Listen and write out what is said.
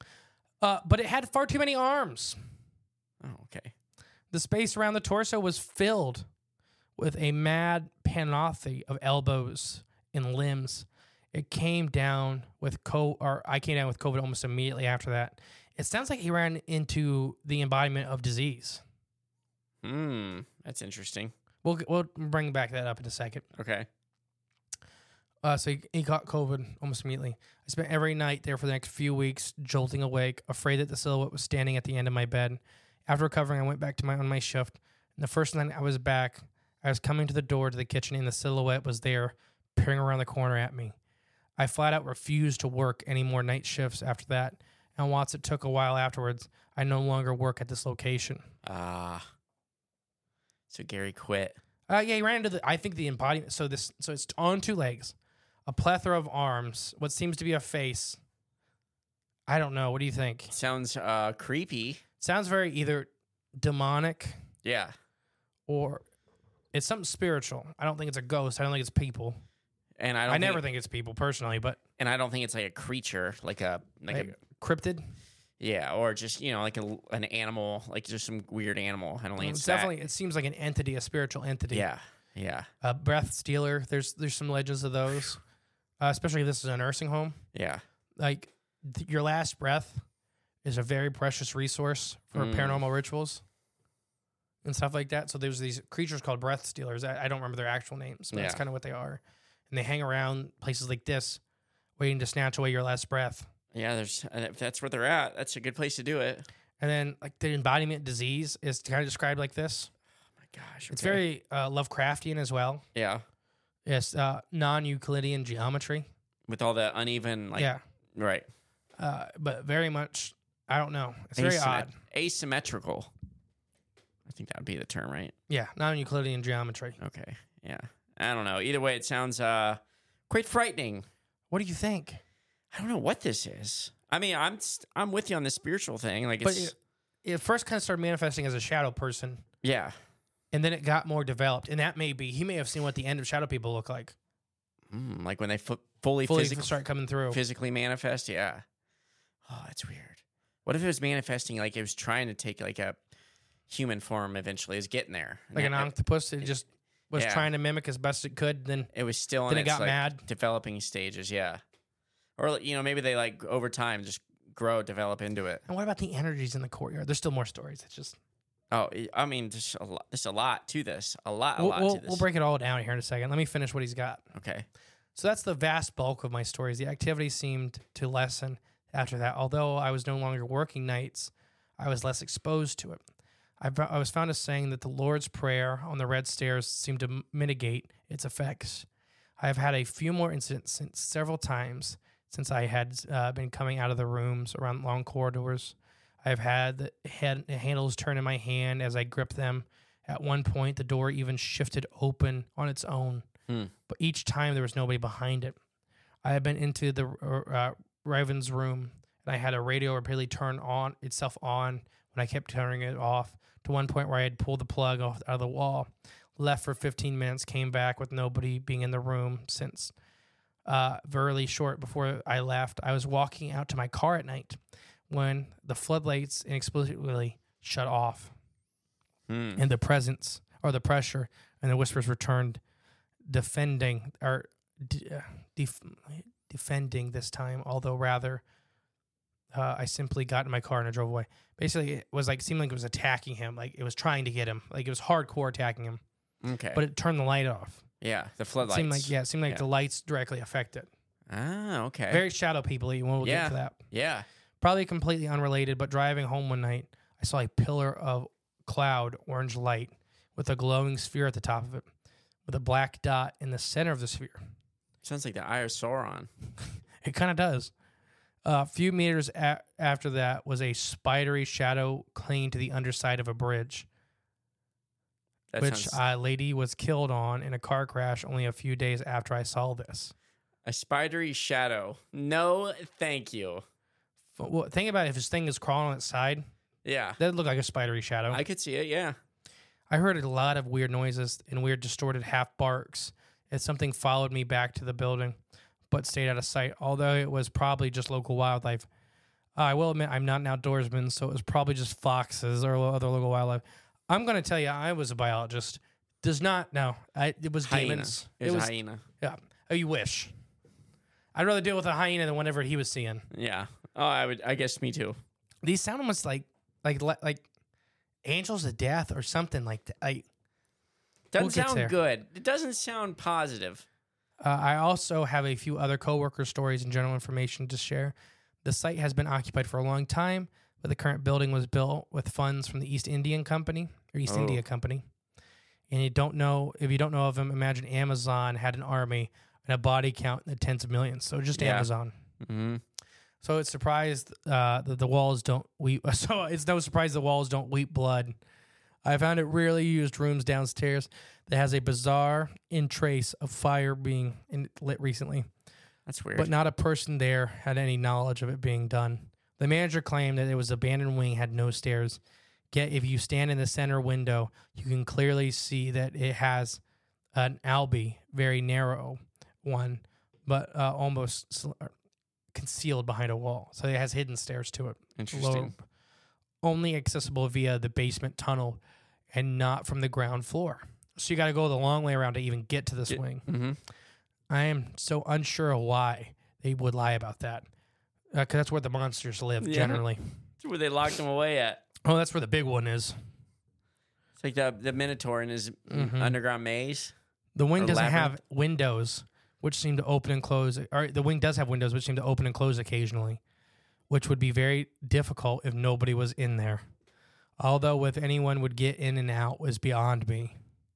Uh, but it had far too many arms. Oh, okay. The space around the torso was filled with a mad panoply of elbows and limbs. It came down with co or I came down with COVID almost immediately after that. It sounds like he ran into the embodiment of disease. Hmm. That's interesting. We'll we'll bring back that up in a second. Okay. Uh, so he, he caught COVID almost immediately. I spent every night there for the next few weeks, jolting awake, afraid that the silhouette was standing at the end of my bed. After recovering, I went back to my on my shift. And the first night I was back, I was coming to the door to the kitchen, and the silhouette was there, peering around the corner at me. I flat out refused to work any more night shifts after that. And whilst it took a while afterwards, I no longer work at this location. Ah. so Gary quit. Uh, yeah, he ran into the. I think the embodiment. So this. So it's on two legs, a plethora of arms, what seems to be a face. I don't know. What do you think? Sounds uh, creepy. Sounds very either demonic Yeah. or it's something spiritual. I don't think it's a ghost. I don't think it's people. And I I, don't. never think. think it's people personally, but And I don't think it's like a creature, like a like a like, cryptid. yeah, or just you know like a, an animal, like just some weird animal. I don't think It's it's that. definitely. It seems like an entity, a spiritual entity. Yeah. Yeah. A breath stealer. There's there's some legends of those, uh, especially if this is a nursing home. Yeah. like th- your last breath is a very precious resource for Mm. paranormal rituals and stuff like that. So there's these creatures called breath stealers. I, I don't remember their actual names, but that's Yeah. kind of what they are. And they hang around places like this, waiting to snatch away your last breath. Yeah. There's and if that's where they're at. That's a good place to do it. And then like the embodiment disease is kind of described like this. Oh my gosh. It's okay. very uh, Lovecraftian as well. yeah Yes, uh, non-Euclidean geometry. with all the uneven like yeah, right uh, but very much. I don't know. It's very Asymmet- odd. asymmetrical. I think that would be the term, right? Yeah, non-Euclidean geometry. Okay. Yeah. I don't know. Either way, it sounds uh quite frightening. What do you think? I don't know what this is. I mean, I'm st- I'm with you on the spiritual thing. Like But it's it, it first kind of started manifesting as a shadow person, yeah. and then it got more developed. And that may be he may have seen what the end of shadow people look like. Mm, like when they fu- fully, Fully physic- start coming through. physically manifest. Yeah. Oh, that's weird. What if it was manifesting like it was trying to take like a human form eventually? Is getting there And like an that- octopus, it just was Yeah. trying to mimic as best it could. Then It was still in Then it its got like, mad. developing stages, yeah. Or like, you know, maybe they like over time just grow, develop into it. and what about the energies in the courtyard? There's still more stories. It's just Oh, I- I mean, just a lot. There's a lot to this. A lot. A we'll, lot we'll, to this. we'll break it all down here in a second. Let me finish what he's got. Okay. So that's the vast bulk of my stories. The activity seemed to lessen after that. Although I was no longer working nights, I was less exposed to it. I, fo- I was found as saying that the Lord's Prayer on the Red Stairs seemed to m- mitigate its effects. I have had a few more incidents since several times since I had uh, been coming out of the rooms around long corridors. I've had the head, the handles turn in my hand as I grip them. At one point, the door even shifted open on its own. But each time there was nobody behind it. I had been into the uh, Raven's room and I had a radio repeatedly turn on itself on when I kept turning it off to one point where I had pulled the plug off out of the wall, left for 15 minutes, came back with nobody being in the room since uh, very short before I left. I was walking out to my car at night when the floodlights inexplicably shut off and the presence or the pressure and the whispers returned defending or d- uh, def- defending this time although rather uh, i simply got in my car and i drove away basically it was like seemed like it was attacking him like it was trying to get him like it was hardcore attacking him Okay. but it turned the light off yeah, the it floodlights. seemed like yeah Eh. it seemed like the Eh. lights directly affect it Ah, okay. very shadow people you won't yeah. get to that Yeah. probably completely unrelated, but driving home one night, I saw a pillar of cloud orange light with a glowing sphere at the top of it, with a black dot in the center of the sphere. Sounds like the Eye of Sauron. It kind of does. A few meters a- after that was a spidery shadow clinging to the underside of a bridge, That which sounds- a lady was killed on in a car crash only a few days after I saw this. A spidery shadow. No, thank you. But, well, think about it, if this thing is crawling on its side, Yeah. that'd look like a spidery shadow. I could see it. Yeah. I heard a lot of weird noises and weird distorted half barks as something followed me back to the building, but stayed out of sight. Although it was probably just local wildlife. I will admit I'm not an outdoorsman, so it was probably just foxes or lo- other local wildlife. I'm gonna tell you, I was a biologist. Does not no, I, it was Hyena. demons. It was hyena. Yeah. Oh, you wish. I'd rather deal with a hyena than whatever he was seeing. Yeah. Oh, I would. I guess me too. These sound almost like like like, like angels of death or something like that. I, Doesn't We'll get sound there. good. It doesn't sound positive. Uh, I also have a few other coworker stories and general information to share. The site has been occupied for a long time, but the current building was built with funds from the East Indian Company or East Oh. India Company. And you don't know if you don't know of them. Imagine Amazon had an army and a body count in the tens of millions. So just Yeah. Amazon. Mm-hmm. So it's surprised uh, that the walls don't weep. So it's no surprise the walls don't weep blood. I found it rarely used rooms downstairs that has a bizarre in trace of fire being in, lit recently, That's weird. but not a person there had any knowledge of it being done. The manager claimed that it was abandoned wing had no stairs. Yet if you stand in the center window, you can clearly see that it has an albi, very narrow one, but uh, almost sl- or concealed behind a wall. So it has hidden stairs to it. Interesting. only accessible via the basement tunnel and not from the ground floor. So you got to go the long way around to even get to this wing. Mhm. I am so unsure why they would lie about that. Because that's where the monsters live Yeah. generally. Where they locked him away at? Oh, that's where the big one is. It's like the the Minotaur in his mm, Mhm. underground maze. The wing Or doesn't have labyrinth. windows, which seem to open and close. Or the wing does have windows, which seem to open and close occasionally, which would be very difficult if nobody was in there. Although, if anyone would get in and out, was beyond me.